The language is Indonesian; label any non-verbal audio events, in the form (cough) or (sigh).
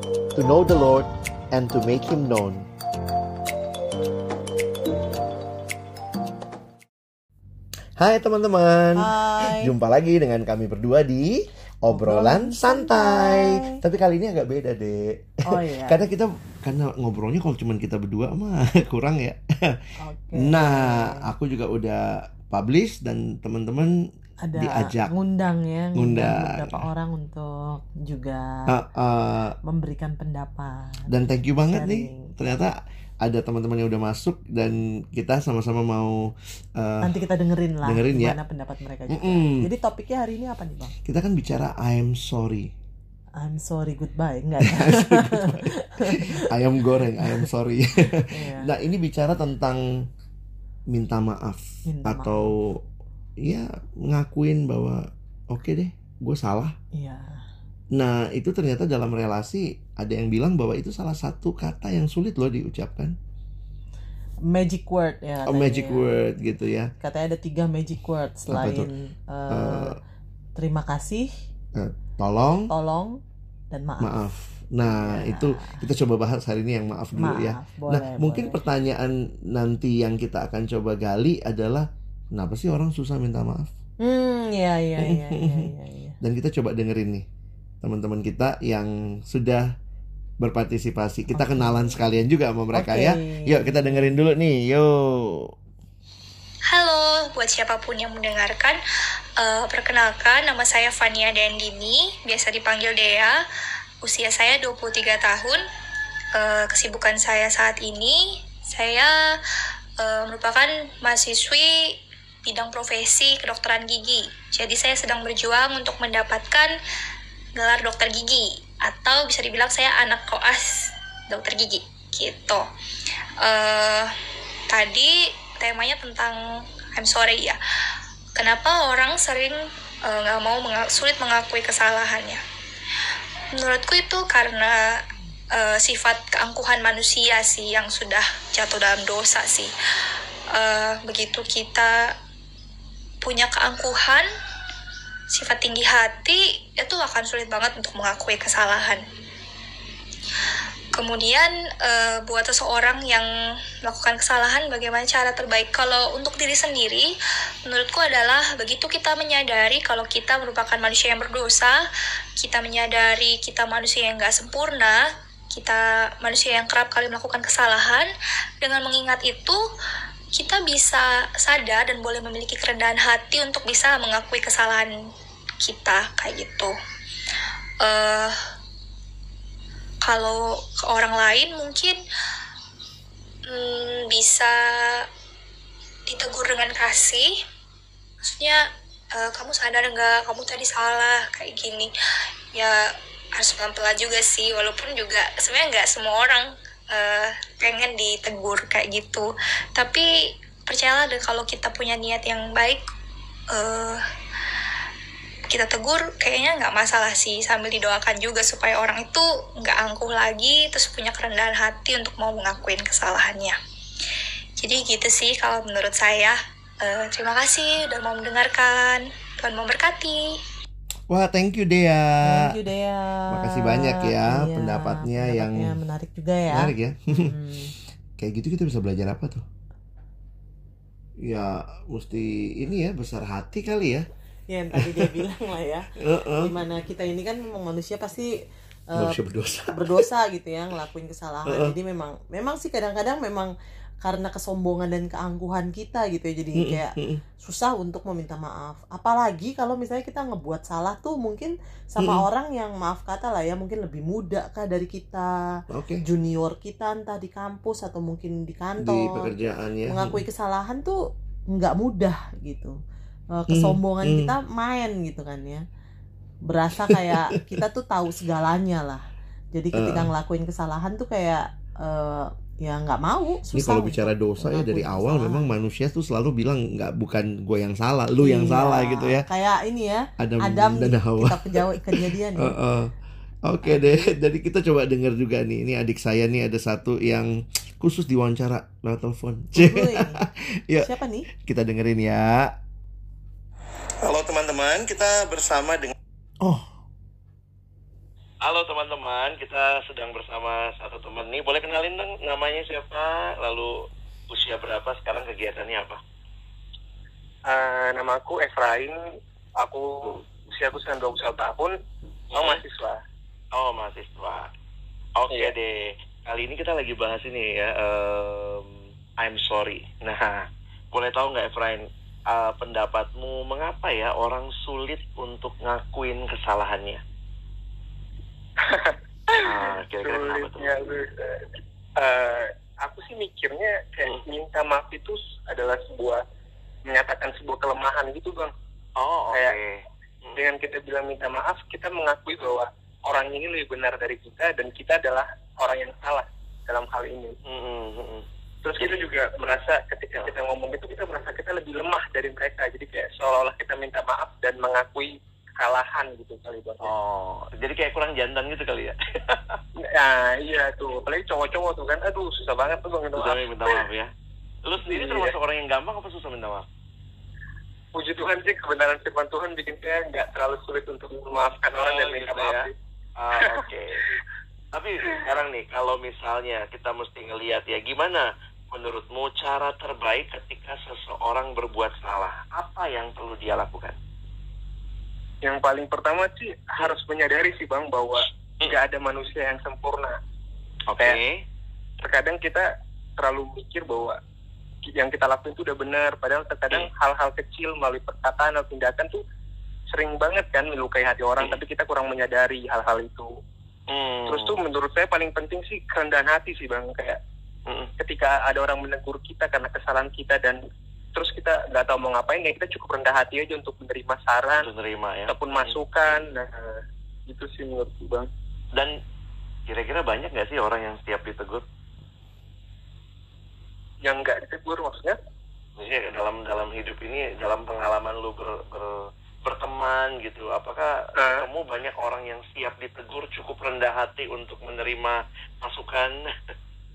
To know the Lord and to make Him known Hai teman-teman Hai. Jumpa lagi dengan kami berdua di Obrolan Obrolan Santai. Santai. Tapi kali ini agak beda deh Oh iya. (laughs) Karena kita Karena ngobrolnya kalau cuma kita berdua mah (laughs) kurang ya Oke. Nah aku juga udah publish dan teman-teman ada diajak. ngundang ya, Ngundang. beberapa orang untuk juga uh, uh, memberikan pendapat. Dan thank you banget nih sharing. Ternyata ada teman-teman yang udah masuk dan kita sama-sama mau uh, Nanti kita dengerin lah dengerin ya. pendapat mereka juga. Mm-mm. Jadi topiknya hari ini apa nih bang? kita kan bicara I am sorry I'm sorry goodbye enggak (laughs) ya? ayam goreng I am sorry Iya. nah ini bicara tentang minta maaf Minta atau ya ngakuin bahwa oke deh gue salah Iya. nah itu ternyata dalam relasi ada yang bilang bahwa itu salah satu kata yang sulit loh diucapkan Magic word ya. Katanya. magic word gitu ya Katanya ada tiga magic word selain eh, Eh, terima kasih, tolong tolong, dan maaf. maaf nah Ya. itu kita coba bahas hari ini yang maaf dulu Maaf, ya boleh, nah mungkin boleh. pertanyaan nanti yang kita akan coba gali adalah kenapa sih orang susah minta maaf Hmm, iya iya iya iya iya. (laughs) iya. dan kita coba dengerin nih teman-teman kita yang sudah berpartisipasi kita Oke. kenalan sekalian juga sama mereka Oke. ya yuk kita dengerin dulu nih yuk Halo, buat siapa pun yang mendengarkan, eh, perkenalkan nama saya Fania Dandini, biasa dipanggil Dea. Usia saya 23 tahun. Eh, kesibukan saya saat ini, saya eh, merupakan mahasiswi bidang profesi kedokteran gigi. Jadi saya sedang berjuang untuk mendapatkan gelar dokter gigi atau bisa dibilang saya anak koas dokter gigi gitu. Eh tadi temanya tentang I'm sorry ya. Kenapa orang sering eh, nggak mau menga- sulit mengakui kesalahannya? Menurutku itu karena eh, sifat keangkuhan manusia sih yang sudah jatuh dalam dosa sih. Eh, begitu kita punya keangkuhan, sifat tinggi hati, itu akan sulit banget untuk mengakui kesalahan. Kemudian eh, buat seseorang yang melakukan kesalahan, bagaimana cara terbaik? Kalau untuk diri sendiri, menurutku adalah begitu kita menyadari kalau kita merupakan manusia yang berdosa, kita menyadari kita manusia yang nggak sempurna, kita manusia yang kerap kali melakukan kesalahan. Dengan mengingat itu, kita bisa sadar dan boleh memiliki kerendahan hati untuk bisa mengakui kesalahan kita kayak gitu. Eh kalau ke orang lain mungkin hmm, bisa ditegur dengan kasih. Maksudnya "Eh, kamu sadar nggak? Kamu tadi salah kayak gini. Ya harus pelan-pelan juga sih walaupun juga sebenarnya nggak semua orang eh, pengen ditegur kayak gitu. Tapi percayalah deh kalau kita punya niat yang baik eh kita tegur kayaknya nggak masalah sih sambil didoakan juga supaya orang itu nggak angkuh lagi terus punya kerendahan hati untuk mau mengakuin kesalahannya. Jadi gitu sih kalau menurut saya. Eh, terima kasih udah mau mendengarkan. Tuhan memberkati wah thank you Dea Thank you Dea. Makasih banyak ya Iya, pendapatnya yang- pendapatnya menarik juga ya. menarik ya Hmm. (laughs) kayak gitu kita bisa belajar apa tuh ya mesti ini ya besar hati kali ya Ya, yang tadi dia bilang lah ya. (laughs) Heeh. Di mana kita ini kan manusia pasti eh, Manusia berdosa berdosa gitu ya ngelakuin kesalahan. Heeh. Jadi memang memang sih kadang-kadang memang karena kesombongan dan keangkuhan kita gitu ya. Jadi kayak susah untuk meminta maaf. Apalagi kalau misalnya kita ngebuat salah tuh mungkin sama orang yang maaf kata lah ya mungkin lebih muda kah dari kita, oke junior kita entah di kampus atau mungkin di di kantor. pekerjaan ya Mengakui kesalahan tuh nggak mudah gitu. Eh, kesombongan mm. kita main gitu kan ya. Berasa kayak (laughs) kita tuh tahu segalanya lah. Jadi ketika ngelakuin kesalahan tuh kayak eh, ya nggak mau Ini susah kalau bicara dosa ya dari awal kesalahan. memang manusia tuh selalu bilang nggak bukan gue yang salah, lu yang Iya, salah gitu ya. kayak ini ya Adam, Adam dan Hawa. (laughs) kita kejauh kejadian ya Heeh. Oke deh, jadi kita coba dengar juga nih. Ini adik saya nih ada satu yang khusus diwawancara lewat telepon. (laughs) Ya. siapa nih kita dengerin ya. Halo teman-teman, kita bersama dengan Oh, Halo teman-teman, kita sedang bersama satu teman nih. Boleh kenalin dong namanya siapa, lalu usia berapa, sekarang kegiatannya apa? Eh, nama aku Efraim, aku usia aku sekarang 21 tahun, aku Hmm. mahasiswa. Oh, mahasiswa. Oke Iya. deh. Kali ini kita lagi bahas ini ya, em, I'm sorry. Nah, boleh tahu nggak Efraim, eh, pendapatmu mengapa ya orang sulit untuk ngakuin kesalahannya? Ah, kira-kira kenapa tuh? Sulitnya eh, aku sih mikirnya kayak Hmm. minta maaf itu adalah sebuah menyatakan sebuah kelemahan gitu bang. Oh, oke. Kayak- Dengan kita bilang minta maaf, kita mengakui bahwa orang ini lebih benar dari kita dan kita adalah orang yang salah dalam hal ini. Mm, mm, mm, mm. Terus kita juga merasa ketika kita ngomong itu kita merasa kita lebih lemah dari mereka. Jadi kayak seolah-olah kita minta maaf dan mengakui kesalahan gitu kali bang. Oh, jadi kayak kurang jantan gitu kali ya? Nah (laughs) iya tuh, apalagi cowok-cowok tuh kan, aduh susah banget tuh minta Susah maaf. minta maaf ya. Lu sendiri Iya. termasuk orang yang gampang apa susah minta maaf? Puji Tuhan sih kebenaran firman Tuhan bikin saya nggak terlalu sulit untuk memaafkan orang Oh, dan minta gitu maaf. ya. Ah, oke. (laughs) Tapi sekarang nih, kalau misalnya kita mesti ngelihat ya gimana menurutmu cara terbaik ketika seseorang berbuat salah? Apa yang perlu dia lakukan? Yang paling pertama sih harus menyadari sih bang bahwa Hmm. nggak ada manusia yang sempurna. Oke. Terkadang kita terlalu mikir bahwa yang kita lakuin itu udah benar, padahal terkadang Hmm. hal-hal kecil melalui perkataan atau tindakan tuh sering banget kan melukai hati orang, Hmm. tapi kita kurang menyadari hal-hal itu. Hmm. Terus tuh menurut saya paling penting sih kerendahan hati sih bang, kayak Hmm. ketika ada orang menegur kita karena kesalahan kita dan terus kita nggak tahu mau ngapain ya kita cukup rendah hati aja untuk menerima saran Untuk nerima ya. ataupun masukan nah itu sih menurutku bang Dan kira-kira banyak nggak sih orang yang siap ditegur? yang nggak ditegur maksudnya Maksudnya dalam dalam hidup ini, dalam pengalaman lu ber, ber- berteman gitu, apakah Eh. kamu banyak orang yang siap ditegur, cukup rendah hati untuk menerima masukan?